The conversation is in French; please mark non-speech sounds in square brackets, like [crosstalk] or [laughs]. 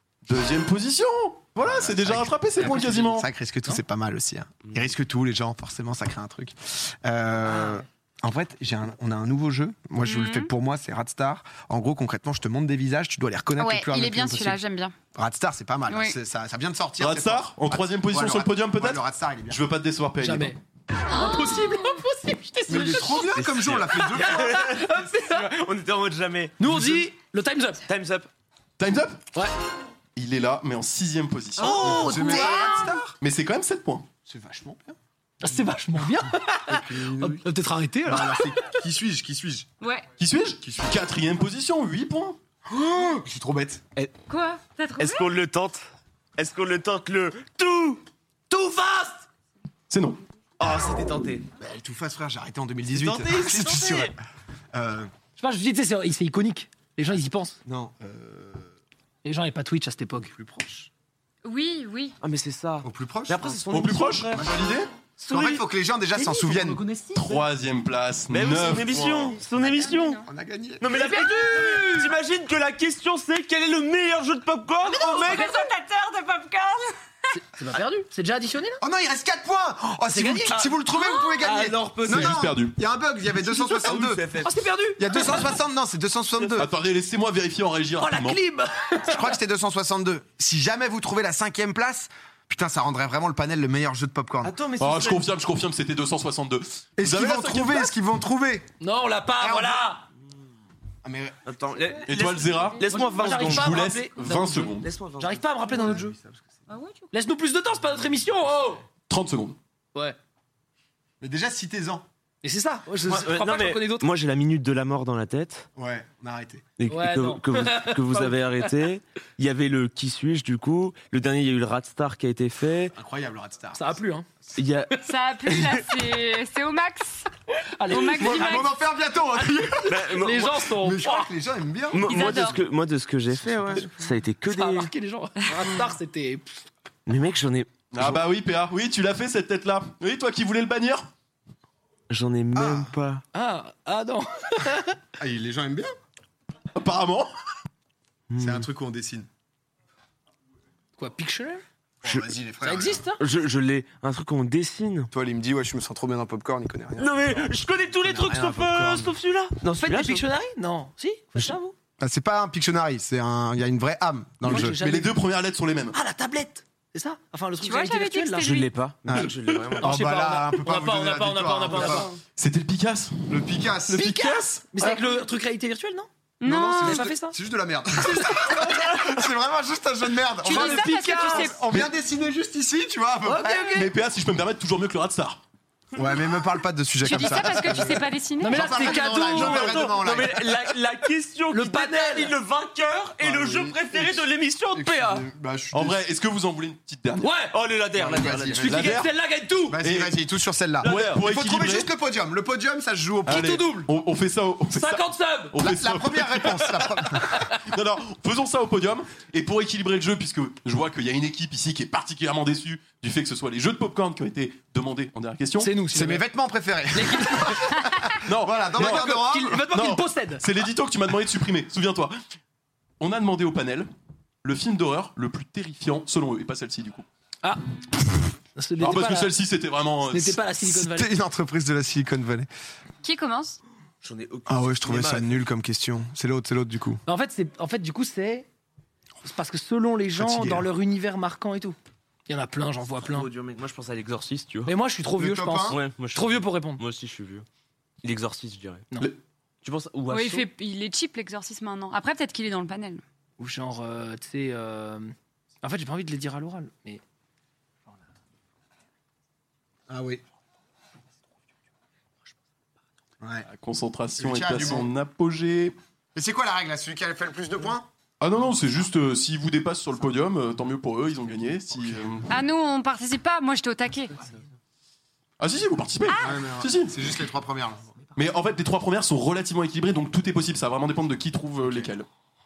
Deuxième position Voilà, c'est déjà ça- rattrapé ces points quasiment. Ça, risque tout, Non c'est pas mal aussi. hein. Il risque tout, les gens, forcément, ça crée un truc. Euh, En fait, j'ai un- on a un nouveau jeu. Moi, je vous le Mhm. fais pour moi, c'est Radstar. En gros, concrètement, je te montre des visages, tu dois les reconnaître Ouais, le plus il est rapidement bien celui-là, possible. j'aime bien. Radstar, c'est pas mal. hein. Oui. C'est- Ça, ça vient de sortir. c'est Radstar, fort. en troisième position Ouais, sur le Rad- podium ouais, le peut-être Radstar, il est bien. Je veux pas te décevoir, PA. Jamais. Oh, Impossible, impossible, je t'ai Mais il est trop bien comme jeu, on l'a fait deux fois. [laughs] On était en mode jamais. Nous, on dit le time's up. Time's up. Time's up Ouais. Il est là, mais en sixième position. Oh, J'ai même pas Radstar. Mais c'est quand même 7 points. C'est vachement bien. Ah, C'est vachement [laughs] bien. On va peut-être arrêter Bah, alors. alors, c'est- qui suis-je Qui suis-je Ouais. Qui suis-je Qui suis Quatrième position, 8 points. Oh, Je suis trop bête. Quoi T'as trouvé Est-ce qu'on le tente Est-ce qu'on le tente le tout Tout fast C'est non. Oh, c'était tenté. Bah, tout face, frère, j'ai arrêté en 2018. [laughs] C'est tenté, c'est Je suis tenté. Ah, sûr. Euh, Je sais pas, je dis, tu sais, c'est- c'est iconique. Les gens, ils y pensent. non, euh, Les gens n'avaient pas Twitch à cette époque. plus proche. Oui, oui. Ah, mais c'est ça. Au plus proche. Mais après, hein. c'est son Au plus proche, frère. validé. en fait, il faut que les gens déjà s'en souviennent. Troisième place, Mais oui, 9 son points. émission Son émission On a gagné. Non mais la question- T'imagines que la question c'est quel est le meilleur jeu de popcorn au mec Présentateur de popcorn C'est pas perdu. C'est déjà additionné là Oh non, il reste 4 points Oh, si C'est vous, gagné. si vous le trouvez, vous pouvez gagner. Alors Non, C'est non, juste perdu. Il y a un bug, il y avait 262. Oh, c'est perdu Il y a 260, non, c'est 262. Attendez, laissez-moi vérifier en régie Euh. Oh la rapidement. clim Je crois que c'était 262. Si jamais vous trouvez la cinquième place, putain, ça rendrait vraiment le panel le meilleur jeu de popcorn. Attends mais Ah, c'est je confirme, je confirme, c'était 262. Est-ce qu'ils Vous avez la vont cinquième trouver Est-ce qu'ils vont trouver Non, on l'a pas, Alors, voilà Ah, mais Attends, la- Étoile laisse- Zera, laisse-moi Moi, 20 j'arrive secondes. pas à je vous me laisse rappeler. 20 secondes. Laisse-moi 20 J'arrive pas à me rappeler d'un autre jeu. Ah ouais, tu Laisse-nous plus de temps, c'est pas notre émission. Oh 30 secondes. ouais. mais déjà, citez-en. Et c'est ça. Moi, je, Moi, je crois euh, non, pas que j'en mais connais d'autres. Moi, j'ai la minute de la mort dans la tête Ouais, on a arrêté. et que- Ouais, non. que, que vous, [laughs] que vous avez arrêté. Il y avait le qui suis-je du coup. Le dernier, il y a eu le Radstar qui a été fait. Incroyable, Red Star. Ça a plu, hein. Il y a [laughs] Ça a plu, là, c'est c'est au max. Allez, Au max du Ah, mais on max. en fait un bientôt. hein. les gens sont. Mais je crois que les gens aiment bien. Moi, Ils moi, de adorent. ce que, moi, de ce que j'ai fait, ouais, ça a été que Ça a des. marqué les gens. Rapstar, c'était. Mais mec, j'en ai, Ah bah oui, PA, oui, tu l'as fait cette tête-là. Oui, toi qui voulais le bannir j'en ai même Ah. pas. Ah, ah non. Ah, les gens aiment bien. Apparemment. [laughs] C'est Hmm. un truc où on dessine. Quoi, Pictionary Bon, Je- Vas-y, les frères. Ça existe, hein Je, je l'ai. Un truc qu'on dessine. Toi, il me dit, ouais, je me sens trop bien dans Popcorn, il connaît rien. Non mais je connais tous les trucs trucs rien à sauf, sauf, euh, Popcorn. sauf celui-là. Non, Vous faites celui-là. des Pictionary Non. Si Faites ça, vous Ah, c'est pas un Pictionary, c'est un. Il y a une vraie âme dans Moi, le j'ai jeu. jamais- Mais les deux premières lettres sont les mêmes. Ah, la tablette C'est ça Enfin, le truc Tu de vois, réalité j'avais dit que virtuelle, là. Je l'ai pas. Ah. Je l'ai vraiment pas. Non, Ah je sais bah là, on peut on pas a vous pas, on donner a la pas, on a pas, on victoire, a pas, on a on peut pas. C'était le Picasso. Le Picasse. Le Picasso Mais c'est avec le truc réalité virtuelle, non Non, vous avez juste pas de- fait ça [laughs] C'est juste de la merde. c'est vraiment juste un jeu de merde. Tu dis vient ça de- parce que tu sais. on vient dessiner juste ici, tu vois. à peu Ok, près. ok. Mais PA, si je peux me permettre, toujours mieux que le Radstar. Ouais, mais me parle pas de sujet Tu comme dis ça. ça parce que tu sais pas dessiner Non, mais là, J'en c'est parlerai cadeau. demain en live, j'en parlerai demain en Non, mais live. la, la question Le qui panel. détermine le vainqueur et Ah le oui. jeu préféré de l'émission de PA. Excusez- bah, je suis En déçu. vrai, est-ce que vous en voulez une petite dernière Ouais Oh les ladères, Ouais, ladères, vas-y, ladères. vas-y. Celui qui Lader. gagne celle-là gagne tout Vas-y, Et- vas-y, tout sur celle-là. Ouais, Il faut pour trouver équilibrer. juste le podium. Le podium, ça se joue au point. Allez, on, on fait ça, au- on fait ça. 50 subs [laughs] On La, fait ça. la [laughs] première réponse. la pre- Non, non, faisons ça au podium. Et pour équilibrer le jeu, puisque je vois qu'il y a une équipe ici qui est particulièrement déçue du fait que ce soit les jeux de popcorn qui ont été demandés en dernière question. nous, C'est mes vêtements [laughs] préférés. Non, Voilà, dans non, ma garde-robe. Maintenant Non. qu'il possède c'est l'édito que tu m'as demandé de supprimer. Souviens-toi. On a demandé au panel le film d'horreur le plus terrifiant selon eux, et pas celle-ci du coup. Ce Alors n'était parce pas que la- celle-ci c'était vraiment. ce euh, n'était pas la Silicon Valley. C'était une entreprise de la Silicon Valley. Qui commence J'en ai aucune. Ah ouais, je trouvais Cinéma, ça là. nul comme question. C'est l'autre, c'est l'autre du coup. Mais En fait, c'est- en fait, du coup, c'est. c'est Parce que selon les gens, Fatigué, dans hein. là. leur univers marquant et tout. Il y en a plein, j'en vois plein. Trop dur, mec. Moi je pense à l'exorciste, tu vois. Mais moi, je suis trop Le vieux, je top pense. un Ouais, moi je Trop vieux pour répondre. Moi aussi je suis vieux. L'exorciste, je dirais. Non. Le- Tu penses ou à Oui, Oh, il, Saw fait, il est cheap l'exorcisme maintenant. Après, peut-être qu'il est dans le panel. Ou genre, euh, tu sais. euh, En fait, j'ai pas envie de les dire à l'oral. Mais Ah oui. Ouais. La concentration est Lucas à Dumont. son apogée. Mais c'est quoi la règle là Celui qui a fait le plus de points Ah non, non, c'est juste euh, s'ils vous dépassent sur le podium, euh, tant mieux pour eux, ils ont gagné. Si, euh, Ah, nous, on participe pas. Moi, j'étais au taquet. Ah si, si, vous participez. Ouais, mais, euh, Si, si. C'est juste les trois premières. là. Mais en fait, les trois premières sont relativement équilibrées, donc tout est possible. Ça va vraiment dépendre de qui trouve euh, lesquelles.